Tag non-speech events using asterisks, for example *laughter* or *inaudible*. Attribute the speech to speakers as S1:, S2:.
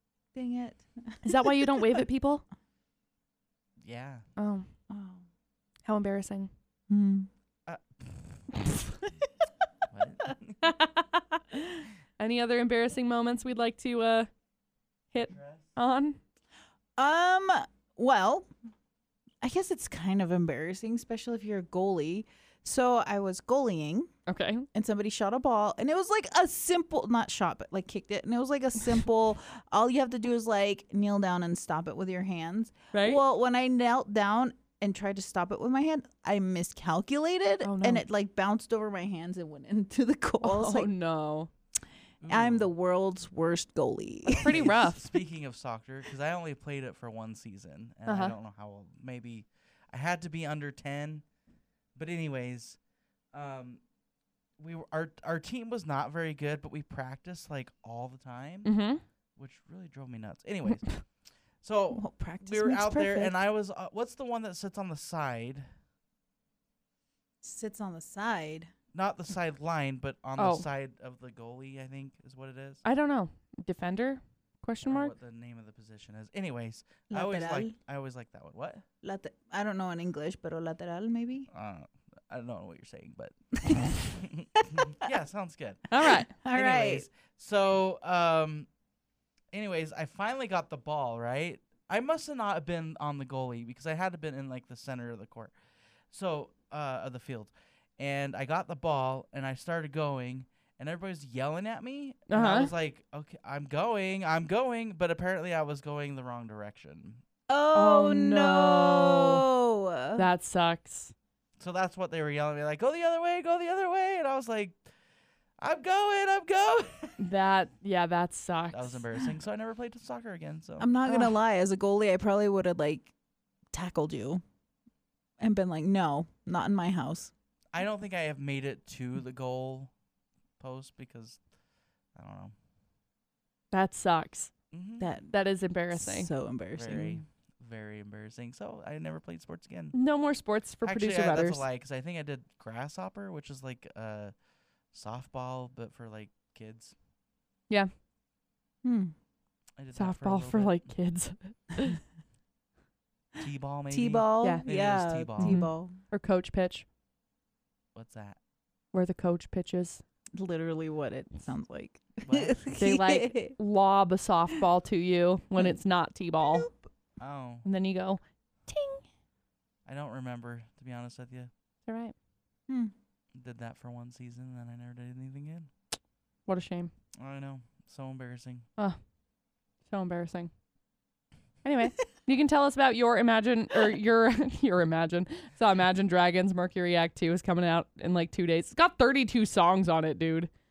S1: dang it.
S2: Is that why you don't
S1: *laughs*
S3: *laughs*
S2: wave at people? *laughs*
S3: Yeah.
S2: Oh,
S1: Oh.
S2: how embarrassing.
S1: Hmm.
S3: Uh,
S2: *laughs* Any other embarrassing moments we'd like to uh hit on?
S1: Um. Well, I guess it's kind of embarrassing, especially if you're a goalie. So I was goalieing,
S2: Okay.
S1: and somebody shot a ball, and it was like a simple, not shot, but like kicked it, and it was like
S2: *laughs*
S1: a simple. all you have to do is like kneel down and stop it with your hands.
S2: Right?
S1: Well, when I knelt down and tried to stop it with my hand, I miscalculated,
S2: Oh,
S1: and
S2: no.
S1: it like bounced over my hands and went into the goal. I
S2: oh
S1: was like,
S2: no.
S1: I'm
S3: Ooh.
S1: the world's worst goalie.
S3: *laughs*
S2: Pretty
S3: Okay,
S2: rough.
S3: Speaking of soccer, because I only played it for one season, and
S2: Uh-huh.
S3: I don't know how old. Maybe I had to be under ten. But anyways, um, we were, our our team was not very good, but we practiced like all the time,
S2: Mm-hmm.
S3: which really drove me nuts.
S2: *laughs*
S3: Anyways, so
S1: *laughs* Well, practice
S3: we Oh, were
S1: makes
S3: out
S1: perfect.
S3: there, and I was. Uh, what's the one that sits on the side?
S1: sits on the side.
S3: Not the side line, but on
S2: Oh.
S3: the side of the goalie. I think is what it is.
S2: I don't know. Defender?
S3: I
S2: Question
S3: don't know
S2: mark?
S3: What the name of the position is? Anyways, I always like I always like that one. What?
S1: Late- I don't know in English, pero lateral
S3: *laughs*
S1: maybe.
S3: uh, I don't know what you're saying,
S1: *laughs*
S3: but *laughs* yeah, sounds good.
S2: All
S3: *laughs*
S2: right.
S1: All right.
S3: anyways, So, um, anyways, I finally got the ball. Right, I must have not been on the goalie because I had to been in like the center of the court, so uh, of the field, and I got the ball and I started going. And everybody's yelling at me, and
S2: Uh-huh.
S3: I was like, "Okay, I'm going, I'm going," but apparently I was going the wrong direction.
S1: Oh,
S2: Oh, no.
S1: no.
S2: That sucks.
S3: So that's what they were yelling at me, like, go the other way, go the other way. And I was like, I'm going, I'm going. *laughs*
S2: That yeah, that sucks.
S3: That was embarrassing. So I never played soccer again. So
S1: I'm not gonna
S2: Ugh.
S1: lie. As a goalie, I probably would have like tackled you and been like, "No, not in my house."
S3: I don't think I have made it to the goal post because I don't know.
S2: That sucks.
S3: Mm-hmm.
S1: That
S2: That is embarrassing.
S1: so embarrassing.
S3: very, very embarrassing. So I never played sports again.
S2: no more sports for
S3: Actually,
S2: producer
S3: I,
S2: brothers.
S3: that's a lie because I think I did grasshopper, which is like uh, softball, but for like kids. *laughs*
S1: Hmm.
S3: I did that for a
S2: Softball
S3: little
S2: for
S3: bit.
S2: like kids *laughs*
S3: t-ball, maybe.
S1: T-ball.
S2: Yeah.
S1: Yeah.
S3: Maybe it was T-ball.
S1: T-ball.
S2: or coach pitch,
S3: What's that?
S2: where the coach pitches.
S1: literally what it sounds like.
S3: Mm-hmm.
S1: *laughs*
S3: What?
S2: They like- Lob a softball to you
S3: *laughs*
S2: when it's not T ball.
S3: Oh,
S2: And then you go, ting.
S3: I don't remember to be honest with you.
S2: All right.
S1: Hmm.
S3: Did that for one season, then I never did anything again.
S2: What a shame.
S3: I know, so embarrassing.
S2: So embarrassing. Anyway, you can tell us about your Imagine or your *laughs* your Imagine. So Imagine Dragons Mercury Act 2 is coming out in like 2 days. It's got 32 songs on it, dude.